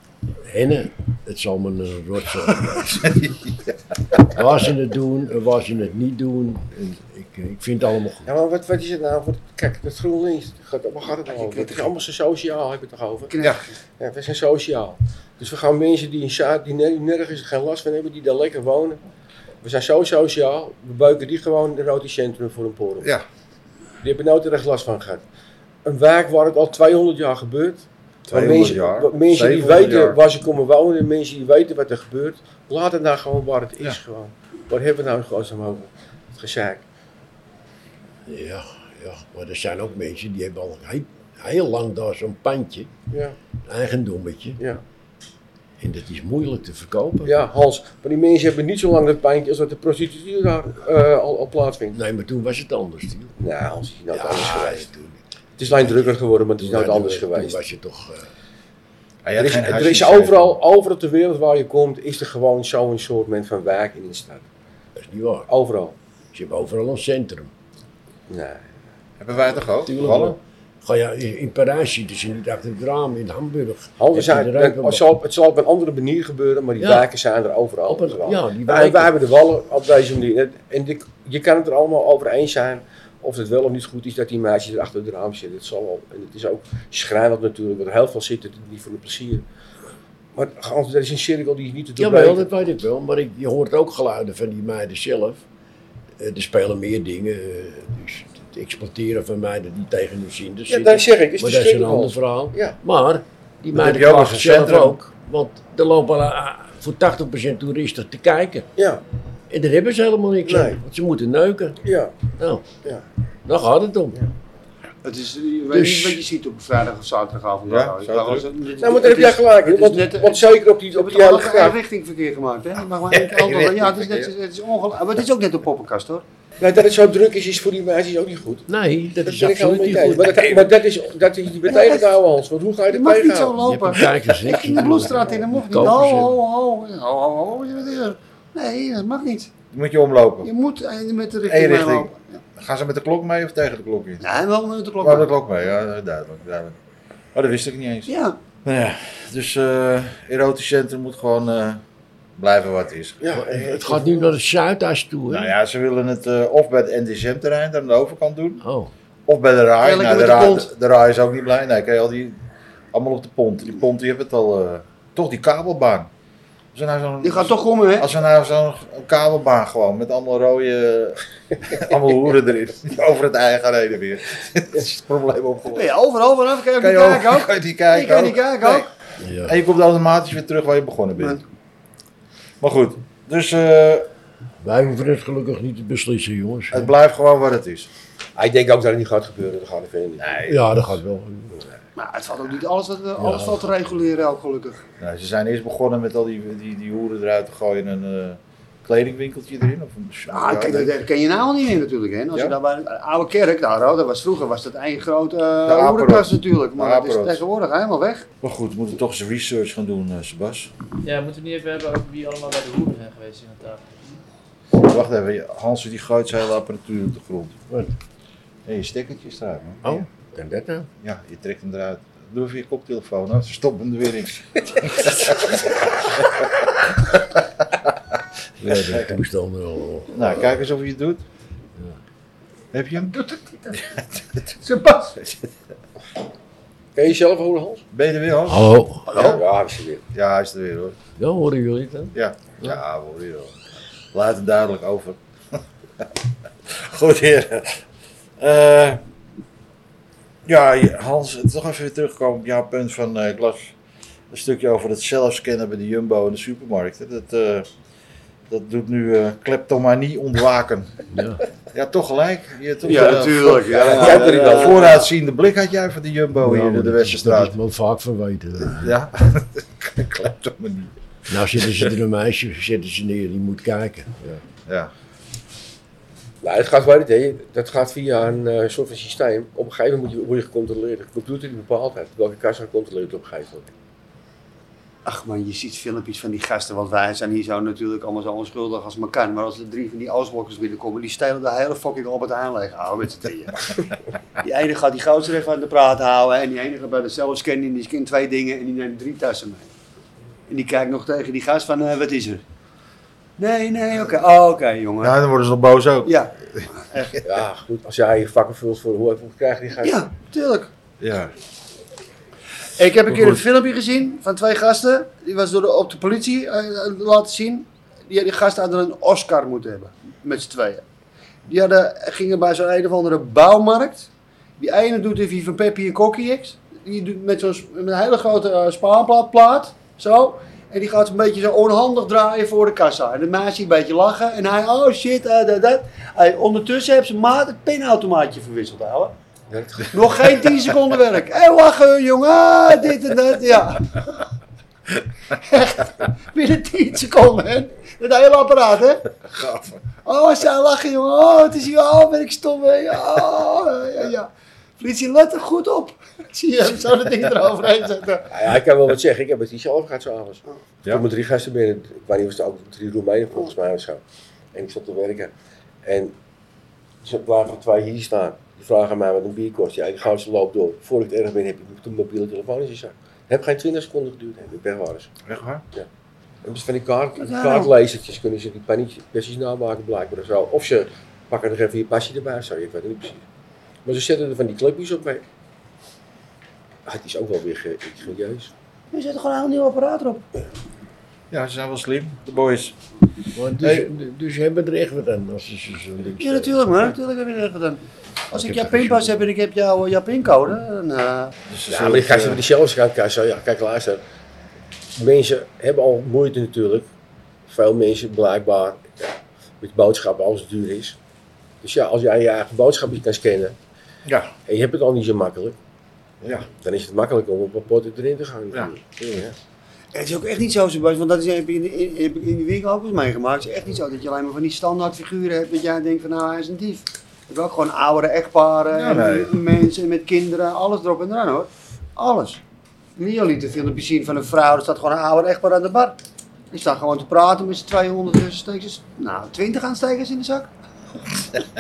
hennen, het zal me een rot zijn. Waar ze het doen en waar ze het niet doen, en ik, ik vind het allemaal goed. Ja, maar wat, wat is het nou? voor- Kijk, dat GroenLinks, gaat, waar gaat het nou over? Het is allemaal zo sociaal, heb ik het toch over? ja, Ja, we zijn sociaal. Dus we gaan mensen die in Sjaard, die ner- nergens geen last van hebben, die daar lekker wonen. We zijn zo sociaal, we buiken die gewoon in het rotocentrum voor een porno. Ja. Die hebben nooit ergens last van gehad. Een wijk waar het al 200 jaar gebeurt. waar 200 mensen, jaar, waar mensen die 700 weten jaar. waar ze komen wonen, mensen die weten wat er gebeurt. Laat het nou gewoon waar het is gewoon. Waar hebben we nou in godsnaam over? Het gezeik. Ja, ja, maar er zijn ook mensen die hebben al heel, heel lang daar zo'n pandje, Ja, een eigendommetje, ja. en dat is moeilijk te verkopen. ja, Hans. Maar die mensen hebben niet zo lang dat pijntje als dat de prostitutie daar eh, al, al plaatsvindt. Nee, maar toen was het anders. Tiel. Nou, Hans, is nou Ja, anders geweest. toen- Het is alleen drukker geworden, maar het is toen- nooit anders toen geweest. was je toch... eh, Hij had Er is, geen er is huisjes overal, overal ter wereld waar je komt, is er gewoon zo'n soort men van wijk in de stad. dat is niet waar. Overal. Ze hebben overal een centrum. Nee. gegeven. Hebben wij toch ook? Tuurlijk Wallen? wel. Ga je in in Parijs zitten ze niet achter het raam in Hamburg. Halve eh, Heb je zijn, er ook een- het, zal, het zal op een andere manier gebeuren, maar die Ja. wijken zijn er overal. Op een- overal. ja, die En wijken. wij hebben de wallen op deze manier. En die- je kan het er allemaal over eens zijn of het wel of niet goed is dat die meisjes er achter het raam zitten. Het zal wel. En het is ook schrijnend natuurlijk, want er heel veel zitten niet voor de plezier. Maar Hans, dat is een cirkel die is niet te Jawel, doorbreken. dat weet ik wel. Maar ik, je hoort ook geluiden van die meiden zelf. Eh, er spelen meer dingen. eh, dus het exploiteren van meiden die tegen hun zin Ja, zitten. dat zeg ik. Het maar is dat is een ander verhaal. verschrikkelijk. Ja. Maar die Dat heb meiden je ook als klagen een zelf centrum. ook. Want er lopen al, ah, voor 80% toeristen te kijken. Ja, En daar hebben ze helemaal niks Nee. aan. Want ze moeten neuken. ja, Nou, ja. daar gaat het om. het is, je weet Dus- niet wat je ziet op vrijdag of zaterdagavond. Ja, Nou, ik zou wou het wel zeggen, Nou, maar het daar heb jij is- gelijk in. het is Want, net- het want is- zeker op die, Ze op hebben die allemaal heilige een graaf. richtingverkeer gemaakt, hè? Maar, maar, ja, het is, net, ja, het is, net, het is ongelooflijk. Maar het is ook net een poppenkast, hoor. Nou, dat het zo druk is, is voor die meisjes ook niet goed. Nee, dat Dat is ben ik absoluut helemaal niet mee eens. goed. Maar dat, maar dat is, dat is niet betekend, ouwe Hans. Want hoe ga je Je dat mag niet zo tegenhouden? Je hebt lopen. een kijkersrecht. Ik ging de bloedstraat in, dat mocht niet. Ho, Kopers, hè. ho, ho. Ho, ho, ho. je bent hier. Nee, dat mag niet. Dan moet je omlopen. Je moet eh, met de Eén richting richting. lopen. Ja. Gaan ze met de klok mee of tegen de klok in? Ja, wel met de klok. Waar de klok mee, ja, duidelijk. duidelijk. Oh, dat wist ik niet eens. Ja, Nou ja, dus eh erotisch centrum moet gewoon eh, blijven wat het is. Ja, Het gaat nu naar de Zuidas toe, hè? Nou ja, ze willen het eh, of bij het NDSM-terrein aan de overkant doen, Oh, of bij de RAI. Eigenlijk Nou, de, met de RAI pont. de, RAI is ook niet blij. Nee, kijk, al die, allemaal op de pont. Die pont, die hebben het al. eh, toch die kabelbaan. Als er nou zo'n- die gaat toch komen, hè? Als we nou zo'n kabelbaan gewoon met allemaal rode. allemaal hoeren erin. die Over het eigen reden weer. Dat is het probleem Ben opgelost. je overal vanaf, kan je ook Kan niet je kijken ook, ook. kan je die Ik kijken kan ook. niet kijken ook. ja. En je komt automatisch weer terug waar je begonnen bent. Maar goed, dus eh, Wij hoeven het gelukkig niet te beslissen, jongens. het blijft gewoon wat het is. Ah, ik denk ook dat het niet gaat gebeuren. Dat gaat het verder niet. Nee, Ja, dat gaat wel. Maar het valt ook niet alles, wat, eh, alles valt te reguleren ook, gelukkig. Nou, ze zijn eerst begonnen met al die, die, die hoeren eruit te gooien en een eh, kledingwinkeltje erin. Of een Ah, kijk, dat ken je nou al niet meer natuurlijk. Hè? Als Ja. je daar bij een oude kerk, daar, hoor, dat was, vroeger was dat één grote De uh, Aperot. hoerenkast natuurlijk. Maar De dat is Aperot. tegenwoordig helemaal weg. Maar goed, we moeten toch eens research gaan doen, eh, Sebas. Ja, moeten we niet even hebben over wie allemaal bij de hoeren zijn geweest in de tafel. Wacht even, Hansen die gooit zijn hele apparatuur op de grond. Wat? Hé, je stekkertje staat, man. Oh, kan dat nou? Ja, je trekt hem eruit. Doe even je koptelefoon af, ze stoppen hem er weer in. Ja, dat toestel nu al. Nou, kijk eens of je het doet. Heb je hem? Sebas! Ken je zelf holen, Hans? Ben je er weer, Hans? Hallo. Ja, ja, is hij weer. Ja, hij is er weer, hoor. Ja, horen jullie het dan? Ja, ja, hoor je wel. Laat het duidelijk over. Goed, heren. Eh, ja, Hans, toch even weer terugkomen op jouw punt van eh ik las een stukje over het zelfscannen bij de Jumbo en de supermarkten. Dat, eh, dat doet nu eh kleptomanie ontwaken. Ja. Ja, toch gelijk. Je, toch, eh, Ja, ja, ja, voor- ja. vooruitziende blik had jij van de Jumbo Ja, hier maar in de dat- Westerstraat. Dat is wel vaak verweten. Ja, kleptomanie. Nou zitten ze er een meisje, zetten ze neer, die moet kijken. Ja. Ja, Nou, het gaat wel niet, hè. Dat gaat via een eh, soort van systeem. Op een gegeven moment moet je, word je gecontroleerd. De computer die bepaalt het, welke kassa gecontroleerd wordt op een gegeven moment. Ach man, je ziet filmpjes van die gasten, want wij zijn hier zo natuurlijk allemaal zo onschuldig als maar kan. Maar als er drie van die Oostblokkers binnenkomen, die stelen de hele fucking op het aanleg houden met z'n drieën. die ene gaat die gozer even aan de praat houden en die ene gaat bij de zelfscanning, die scant twee dingen en die neemt drie tassen mee. En die kijkt nog tegen die gast van, eh, wat is er? Nee, nee, oké, oh, oké jongen. Ja, dan worden ze nog boos ook. Ja, Ja, goed. Als jij je vakken vult voor hoeveel krijg je die gast? ja, tuurlijk. Ja. Ik heb een keer een Goed. filmpje gezien van twee gasten. Die was door de, op de politie eh, laten zien. Die, die gasten hadden een Oscar moeten hebben. Met z'n tweeën. Die hadden, gingen bij zo'n een of andere bouwmarkt. Die ene doet even van Peppy en Kokkieks. Die doet met zo'n s- met een hele grote eh, spaanplaat. plaat, Zo. En die gaat een beetje zo onhandig draaien voor de kassa. En de meisje een beetje lachen. En hij, oh shit, eh, dat, dat. Hij, ondertussen heeft zijn maat het pinautomaatje verwisseld, ouwe. Nog geen 10 seconden werk. En lachen, jongen, ah, dit en dat. Ja. Echt, binnen 10 seconden. hè. Het hele apparaat, hè? Gaaf. Oh, zij lachen, jongen. Oh, het is hier. Oh, ben ik stom, hè? Ja, Oh, ja, ja. Politie, let er goed op. Zie je hem zo dat ding eroverheen zetten. Ja, Nou ja, ik kan wel wat zeggen. Ik heb het hier zelf gehad s'avonds. avonds. Ja? Toen Toen drie gasten binnen. Ik weet niet of het ook drie Roemenen volgens mij of zo. En ik zat te werken. En ze waren twee hier staan. Die vragen aan mij wat een bier kost. Ja, ik ga ze loop door. Voor ik het erg ben heb ik mijn mobiele telefoon in zijn zak. Heb geen 20 seconden geduurd. Heb ik weg waren ze. Echt waar? Hebben ze van die kaart, Wat nou? kaartlezertjes kunnen ze die paniek precies namaken blijkbaar of zo. Of ze pakken nog even je pasje erbij of zo. Ik weet het niet precies. Maar ze zetten er van die clipjes op mee. Ah, het is ook wel weer ge- curieus. Je zet gewoon een heel nieuw apparaat erop. Ja, ze zijn wel slim, de boys. Maar dus, dus ze hebben er echt wat aan als ze ze zo'n ding Ja, natuurlijk, man. Natuurlijk heb je dat gedaan. Als heb ik jouw er geen pinpas zin heb en ik heb jouw, jouw pincode, dan... eh, Dus ze Ja, zullen maar die het, gasten met die shells gaan kijken. Zo, Ja, kijk, luister. Mensen hebben al moeite natuurlijk. Veel mensen blijkbaar ja, met boodschappen als het duur is. Dus ja, als jij je eigen boodschapjes kan scannen eh, Ja, en je hebt het al niet zo makkelijk, ja. dan is het makkelijk om op een pot erin te gaan. Ja. Ja. Het is ook echt niet zo, Sebastian, want dat is, heb, ik in de, in- heb ik in de winkel ook eens meegemaakt. Het is echt niet zo dat je alleen maar van die standaard figuren hebt dat jij denkt van nou hij is een dief. Je hebt ook gewoon oudere echtparen, Ja, en nee. mensen met kinderen, alles erop en eraan hoor. Alles. Mio liet een filmpje zien van een vrouw, er staat gewoon een oude echtpaar aan de bar. Die staan gewoon te praten met z'n 200 aanstekers. Nou, 20 aanstekers in de zak.